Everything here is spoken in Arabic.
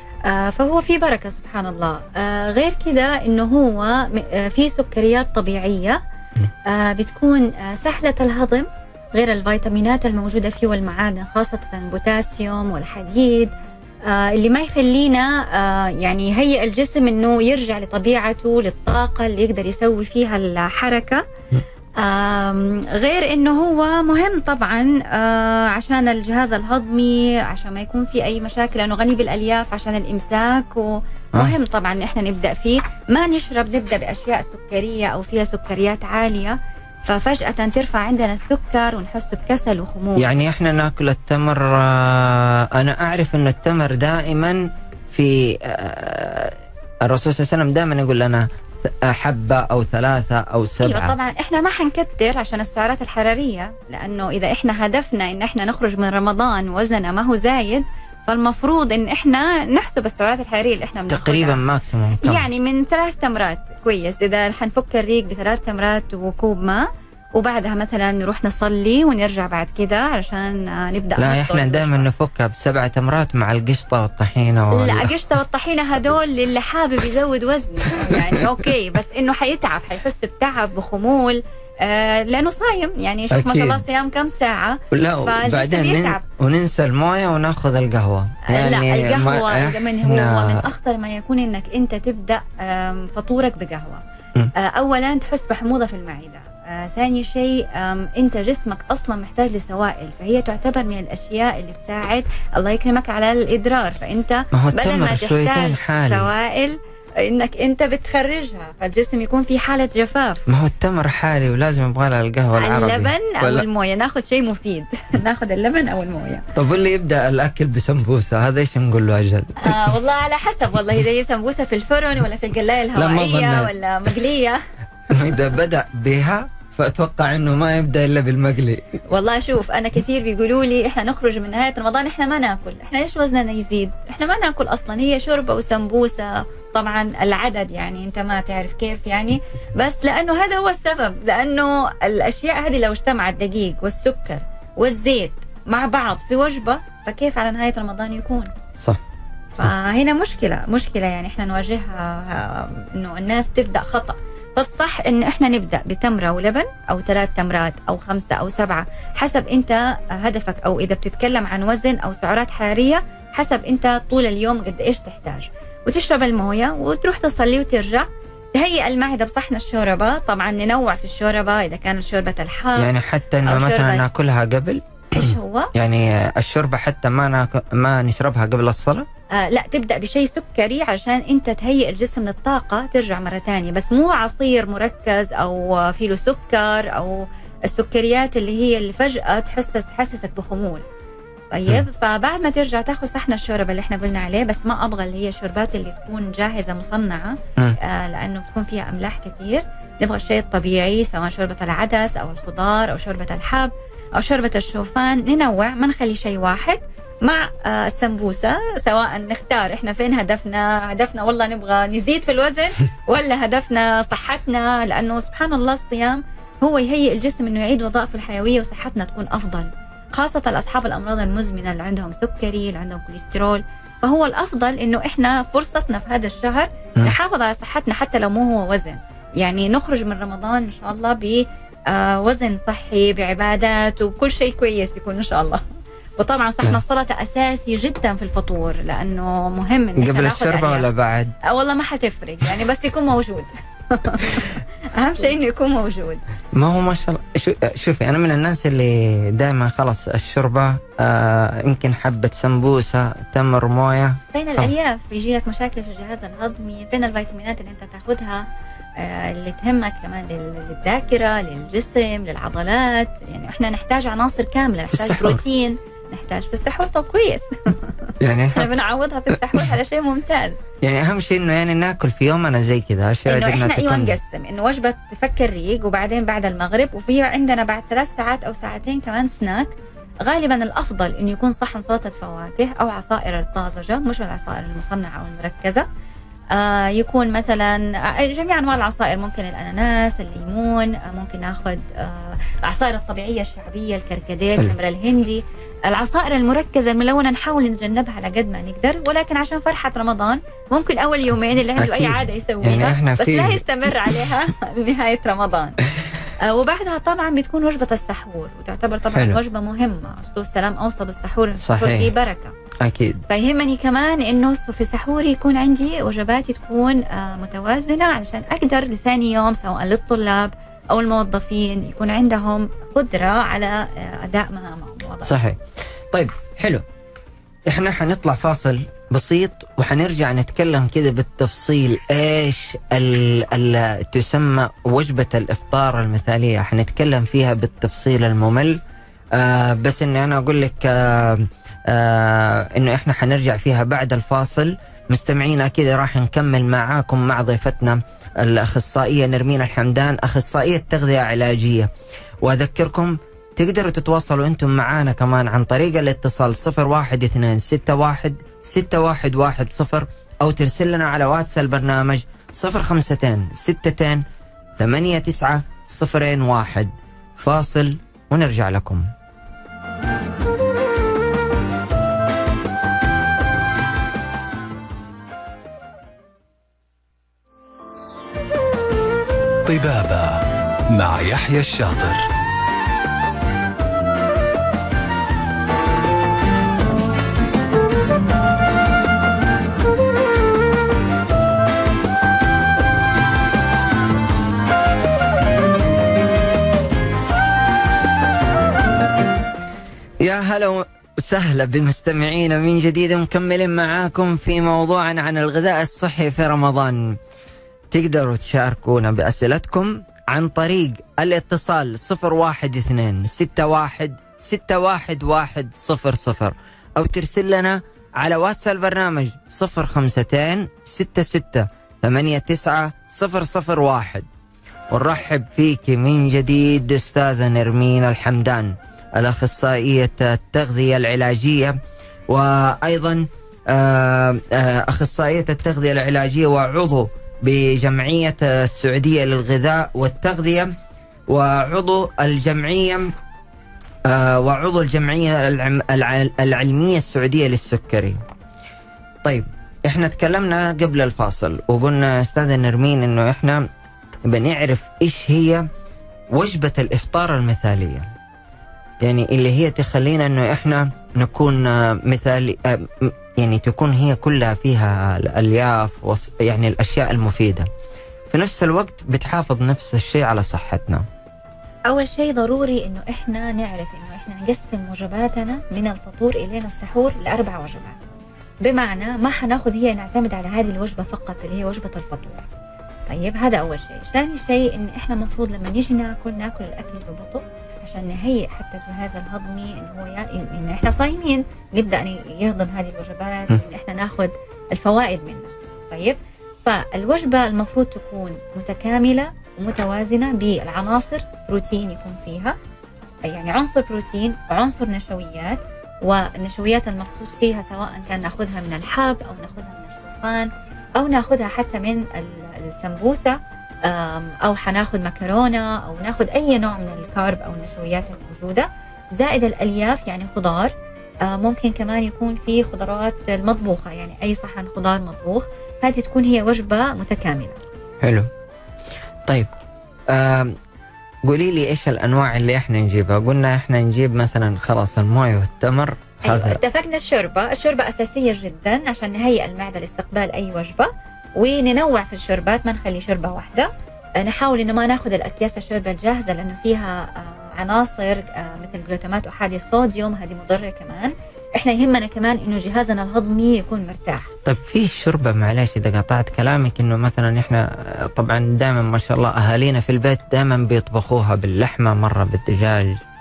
فهو في بركة سبحان الله آه، غير كده إنه هو آه، في سكريات طبيعية آه، بتكون آه، سهلة الهضم غير الفيتامينات الموجودة فيه والمعادن خاصة البوتاسيوم والحديد آه، اللي ما يخلينا آه، يعني يهيئ الجسم إنه يرجع لطبيعته للطاقة اللي يقدر يسوي فيها الحركة. آم، غير إنه هو مهم طبعا آه، عشان الجهاز الهضمي عشان ما يكون في أي مشاكل لأنه غني بالألياف عشان الإمساك ومهم طبعا إن إحنا نبدأ فيه. ما نشرب نبدأ بأشياء سكرية أو فيها سكريات عالية ففجأة ترفع عندنا السكر ونحس بكسل وخمول يعني إحنا نأكل التمر آه، أنا أعرف إن التمر دائما في آه، الرسول صلى الله عليه وسلم دائما يقول لنا حبة أو ثلاثة أو سبعة. أيوه طبعا. إحنا ما حنكتر عشان السعرات الحرارية لأنه إذا إحنا هدفنا إن إحنا نخرج من رمضان وزننا ما هو زايد فالمفروض إن إحنا نحسب السعرات الحرارية اللي إحنا بناخدها. تقريبا ماكسيموم يعني من ثلاث تمرات. كويس. إذا حنفك الريق بثلاث تمرات وكوب ماء وبعدها مثلا نروح نصلي ونرجع بعد كده علشان آه، نبدأ لا إحنا دائما. نفكها بسبع تمرات مع القشطة والطحينة وال- لا قشطة والطحينة هدول للي حابب يزود وزنه يعني أوكي بس إنه حيتعب حيحس بتعب بخمول آه لأنه صايم يعني شوف ما شاء الله. صيام كم ساعة لا وبعدين. وننسى الموية وناخذ القهوة لا يعني ما من هو من أخطر ما يكون إنك أنت تبدأ آم، فطورك بقهوة مم. آه، أولا تحس بحموضة في المعدة آه، ثاني شيء أنت جسمك أصلا محتاج لسوائل فهي تعتبر من الأشياء اللي تساعد الله يكرمك على الإدرار فأنت ما هو بدل ما تحتاج حالي. سوائل إنك أنت بتخرجها فالجسم يكون في حالة جفاف. ما هو التمر حالي ولازم يبغى لها القهوة العربي. اللبن أو ولا- الموية ناخذ شيء مفيد. ناخذ اللبن أو الموية. طب واللي يبدأ الأكل بسمبوسة هذا إيش نقول له أجل؟ آه والله على حسب والله إذا هي سمبوسة في الفرن ولا في القلاية الهوائية. ولا مقلية. إذا بدأ بها فأتوقع إنه ما يبدأ إلا بالمقلي. والله شوف أنا كثير بيقولوا لي إحنا نخرج من نهاية رمضان إحنا ما ناكل إحنا ليش وزننا يزيد؟ إحنا ما ناكل أصلا هي شوربة وسمبوسة طبعا العدد يعني أنت ما تعرف كيف يعني بس لأنه هذا هو السبب لأنه الأشياء هذه لو اجتمعت الدقيق والسكر والزيت مع بعض في وجبة فكيف على نهاية رمضان يكون؟ صح. فهنا مشكلة مشكلة يعني إحنا نواجهها إنه الناس تبدأ خطأ. فالصح انه إحنا نبدأ بتمرة ولبن أو ثلاث تمرات أو خمسة أو سبعة حسب أنت هدفك أو إذا بتتكلم عن وزن أو سعرات حرارية حسب أنت طول اليوم قد إيش تحتاج. وتشرب الموية وتروح تصلي وترجع. تهيئ المعدة بصحن الشوربة. طبعا ننوع في الشوربة إذا كانت شوربة الحار يعني حتى مثلا. ناكلها قبل؟ إيش هو؟ يعني الشوربة حتى ما ناك... ما نشربها قبل الصلاة؟ آه لا تبدأ بشيء سكري عشان أنت تهيئ الجسم للطاقة ترجع مرة ثانية بس مو عصير مركز أو فيه له سكر أو السكريات اللي هي اللي فجأة تحسس تحسسك بخمول. طيب فبعد ما ترجع تاخذ صحن الشوربة اللي إحنا قلنا عليه بس ما أبغى اللي هي الشوربات اللي تكون جاهزة مصنعة. آه لأنه بتكون فيها أملاح كثير نبغى الشيء الطبيعي سواء شوربة العدس أو الخضار أو شوربة الحب. أو شوربه الشوفان ننوع ما نخلي شيء واحد مع آه، السمبوسة. سواء نختار إحنا فين هدفنا هدفنا والله نبغى نزيد في الوزن ولا هدفنا صحتنا؟ لأنه سبحان الله الصيام هو يهيئ الجسم إنه يعيد وظائفه الحيوية وصحتنا تكون أفضل. خاصة لاصحاب الأمراض المزمنة اللي عندهم سكري اللي عندهم كوليسترول. فهو الأفضل إنه إحنا فرصتنا في هذا الشهر. نحافظ على صحتنا حتى لو مو هو وزن. يعني نخرج من رمضان إن شاء الله وزن صحي بعبادات وكل شيء كويس يكون إن شاء الله وطبعا صحن نعم. السلطه أساسي جدا في الفطور لأنه مهم إحنا قبل ألياف. ولا بعد؟ آه، والله ما حتفرق يعني بس يكون موجود أهم شيء إنه يكون موجود ما هو ما شاء الله شو شوفي أنا من الناس اللي دائما خلاص الشوربه آه يمكن حبة سمبوسة تمر موية فين خلاص. الالياف بيجي لك مشاكل في الجهاز الهضمي فين الفيتامينات اللي أنت تأخذها آه، اللي تهمك كمان لل- للذاكرة للجسم للعضلات. يعني إحنا نحتاج عناصر كاملة نحتاج. بروتين نحتاج في السحور طب كويس يعني إحنا بنعوضها في السحور هذا شيء ممتاز. يعني أهم شيء إنه يعني ناكل في يومنا زي كذا أشياء إنه إحنا أيوه نقسم. إنه وجبة تفك الريق وبعدين بعد المغرب وفي عندنا بعد ثلاث ساعات أو ساعتين كمان سناك. غالبا الأفضل إنه يكون صحن سلطة فواكه أو عصائر الطازجه مش العصائر المصنعة أو المركزه آه يكون مثلا آه، جميع أنواع العصائر ممكن الأناناس الليمون آه ممكن ناخذ آه العصائر الطبيعية الشعبية الكركديه. التمر الهندي العصائر المركزة الملونه نحاول نتجنبها على قد ما نقدر ولكن عشان فرحة رمضان ممكن أول يومين اللي عنده اي أكيد. عادة يسويها يعني إحنا بس في- لا يستمر عليها لنهايه رمضان وبعدها طبعا بتكون وجبة السحور وتعتبر طبعا حلو. وجبة مهمة الرسول السلام أوصى بالسحور السحور صحيح. فيه بركة أكيد. فيهمني كمان إنه في سحوري يكون عندي وجباتي تكون آه، متوازنة علشان أقدر لثاني يوم سواء للطلاب أو الموظفين يكون عندهم قدرة على آه، أداء مهامهم. صحيح. طيب حلو. إحنا حنطلع فاصل بسيط وحنرجع نتكلم كذا بالتفصيل إيش ال ال تسمى وجبة الإفطار المثالية؟ حنتكلم فيها بالتفصيل الممل. آه بس إني أنا أقول لك آه آه إنه إحنا حنرجع فيها بعد الفاصل. مستمعينا كذا راح نكمل معاكم مع ضيفتنا الأخصائية نرمين الحمدان أخصائية تغذية علاجية. وأذكركم تقدروا تتواصلوا أنتم معنا كمان عن طريق الاتصال 01261 6110 أو ترسل لنا على واتس البرنامج 052 62 89 01 فاصل ونرجع لكم. طبابة مع يحيى الشاطر. يا هلا وسهلا بمستمعينا من جديد مكملين معاكم في موضوع عن الغذاء الصحي في رمضان. تقدروا تشاركونا بأسئلتكم عن طريق الاتصال 012 61 611 أو ترسل لنا على واتس البرنامج 052 66 89 001 ونرحب فيك من جديد أستاذة نرمين الحمدان الأخصائية التغذية العلاجية وأيضا آه، آه، أخصائية التغذية العلاجية وعضو بجمعية السعودية للغذاء والتغذية وعضو الجمعية آه، وعضو الجمعية العلمية السعودية للسكري. طيب إحنا تكلمنا قبل الفاصل وقلنا أستاذة نرمين إنه إحنا بنعرف إيش هي وجبة الإفطار المثالية. يعني اللي هي تخلينا إنه إحنا نكون آه، مثالي آه، يعني تكون هي كلها فيها الألياف يعني الأشياء المفيدة. في نفس الوقت بتحافظ نفس الشيء على صحتنا. أول شيء ضروري إنه إحنا نعرف إنه إحنا نقسم وجباتنا من الفطور الين السحور لأربع وجبات. بمعنى ما حناخذ هي نعتمد على هذه الوجبة فقط اللي هي وجبة الفطور. طيب هذا أول شيء. ثاني شيء إن إحنا المفروض لما نيجي ناكل ناكل الأكل ببطء عشان نهيئ حتى الجهاز الهضمي انه هو يا- إن إن إحنا صايمين. نبدأ ن- يهضم هذه الوجبات م. إن إحنا ناخذ الفوائد منها. طيب؟ فالوجبة المفروض تكون متكاملة ومتوازنة بالعناصر بروتين يكون فيها. يعني عنصر بروتين وعنصر نشويات. والنشويات المقصود فيها سواء كان ناخذها من الحب أو ناخذها من الشوفان أو ناخذها حتى من ال- السمبوسة. أم، أو حناخذ مكرونة أو ناخذ أي نوع من الكارب أو النشويات الموجودة. زائد الألياف يعني خضار. آه، ممكن كمان يكون في خضروات المطبوخة يعني أي صحن خضار مطبوخ. هذه تكون هي وجبة متكاملة. حلو. طيب قولي لي إيش الأنواع اللي إحنا نجيبها؟ قلنا إحنا نجيب مثلا خلاص الموية والتمر أيوة هذا. اتفقنا الشوربة. الشوربة أساسية جدا عشان نهيئ المعدة لاستقبال أي وجبة. وننوع في الشوربات ما نخلي شوربة واحدة. آه، نحاول إنه ما ناخذ الأكياس الشوربة الجاهزة لأنه فيها آه، عناصر آه، مثل جلوتامات أحادي الصوديوم هذه مضرة كمان. إحنا يهمنا كمان إنه جهازنا الهضمي يكون مرتاح. طيب في الشوربه معلش إذا قطعت كلامك إنه مثلا إحنا طبعا دائما ما شاء الله أهالينا في البيت دائما بيطبخوها باللحمة مرة بالدجاج.